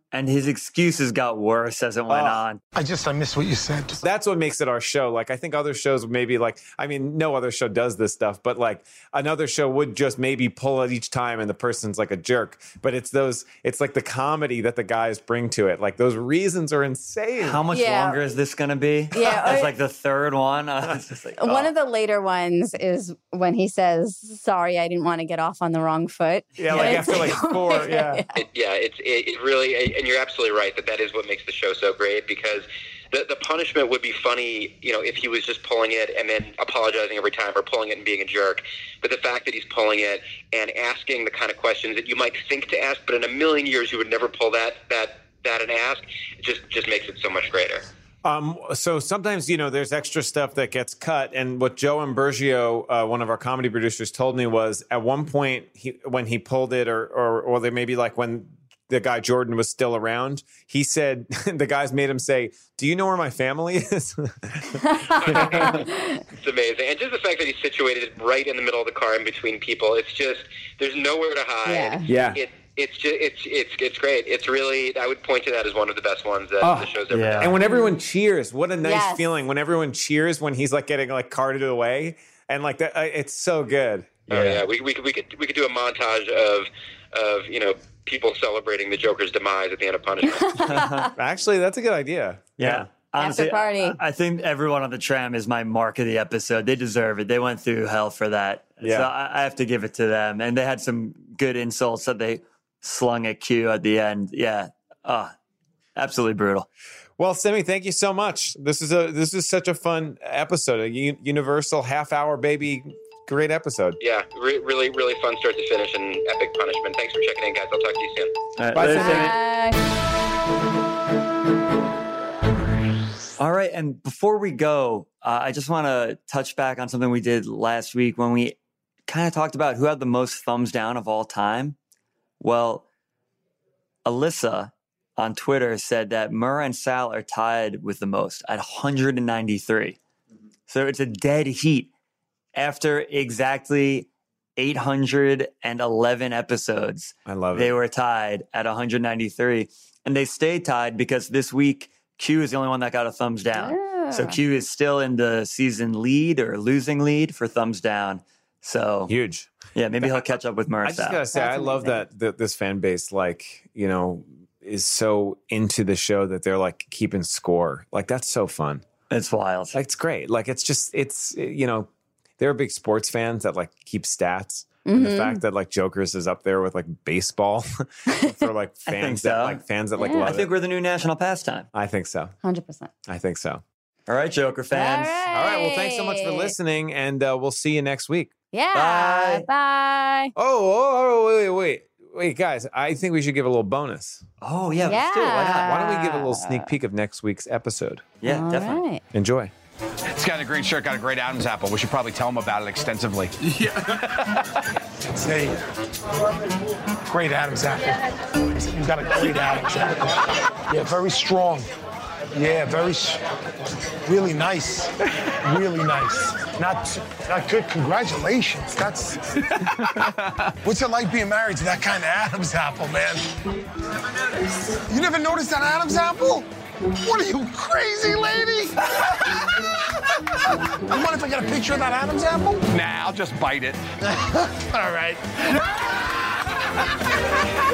And his excuses got worse as it went Oh. on. I just I miss what you said. That's what makes it our show. Like I think other shows maybe like I mean no other show does this stuff, but like another show would just maybe pull it each time and the person's like a jerk. But it's those it's like the comedy that the guys bring to it. Like those reasons are insane. How much Yeah. longer is this going to be? Yeah, it's or- like the third one. I was just like, oh. One of the later ones is when he says, "Sorry, I didn't want to get off on the wrong foot." And it's four, yeah. It, yeah, it's it, it really, and you're absolutely right that that is what makes the show so great because the the punishment would be funny, you know, if he was just pulling it and then apologizing every time or pulling it and being a jerk. But the fact that he's pulling it and asking the kind of questions that you might think to ask, but in a million years you would never pull that that that and ask, just just makes it so much greater. Um, so sometimes you know there's extra stuff that gets cut, and what Joe Ambergio, uh, one of our comedy producers, told me was at one point he when he pulled it, or or or they maybe like when the guy Jordan was still around, he said the guys made him say, "Do you know where my family is?" It's amazing, and just the fact that he's situated right in the middle of the car, in between people. It's just there's nowhere to hide. Yeah. Yeah. It, it's just it's it's it's great. It's really I would point to that as one of the best ones that Oh, the show's ever done. And when everyone cheers, what a nice Yes. feeling! When everyone cheers when he's like getting like carted away, and like that, uh, it's so good. Oh yeah, we, we could we could we could do a montage of of you know people celebrating the Joker's demise at the end of Punishment. Actually, that's a good idea. Yeah. Honestly, After party. I, I think everyone on the tram is my mark of the episode. They deserve it. They went through hell for that. Yeah. So I, I have to give it to them. And they had some good insults that they slung at Q at the end. Yeah. Ah, absolutely brutal. Well, Simi, thank you so much. This is a this is such a fun episode, a u- universal half hour baby, great episode. Yeah, re- really really fun start to finish and epic punishment. Thanks for checking in, guys. I'll talk to you soon. Bye, All right. And before we go, uh, I just want to touch back on something we did last week when we kind of talked about who had the most thumbs down of all time. Well, Alyssa on Twitter said that Murr and Sal are tied with the most at 193. So it's a dead heat after exactly 811 episodes. I love it. They were tied at 193, and they stayed tied because this week Q is the only one that got a thumbs down. So Yeah. Q is still in the season lead or losing lead for thumbs down. So huge. Yeah, maybe he'll catch up with Murr. I and just Sal. gotta say, I love that, that this fan base, like you know, is so into the show that they're like keeping score. Like that's so fun. It's wild. Like, it's great. Like it's just it's you know, there are big sports fans that like keep stats. And the Mhm. fact that like Jokers is up there with like baseball for like I think fans that so. like fans that like Yeah. love I think it. we're the new national pastime. I think so. Hundred percent. I think so. All right, Joker fans. All All right. Well, thanks so much for right. listening, and uh, we'll see you next week. Yeah. Bye. Bye. Oh, oh, oh, wait, wait, wait, wait, guys! I think we should give a little bonus. Oh yeah, let's do it. Why not? Yeah. Why don't we give a little sneak peek of next week's episode? Yeah, All definitely. right. Enjoy. It's got a green shirt, got a great Adam's apple. We should probably tell him about it extensively. Say, great Adam's apple. You got a great Adam's apple. Yeah, very strong. Yeah, very, s- really nice. Really nice. Not, not good. Congratulations. That's. What's it like being married to that kind of Adam's apple, man? You never noticed that Adam's apple? What are you, crazy lady? I wonder if I got a picture of that Adam's apple. Nah, I'll just bite it. All right.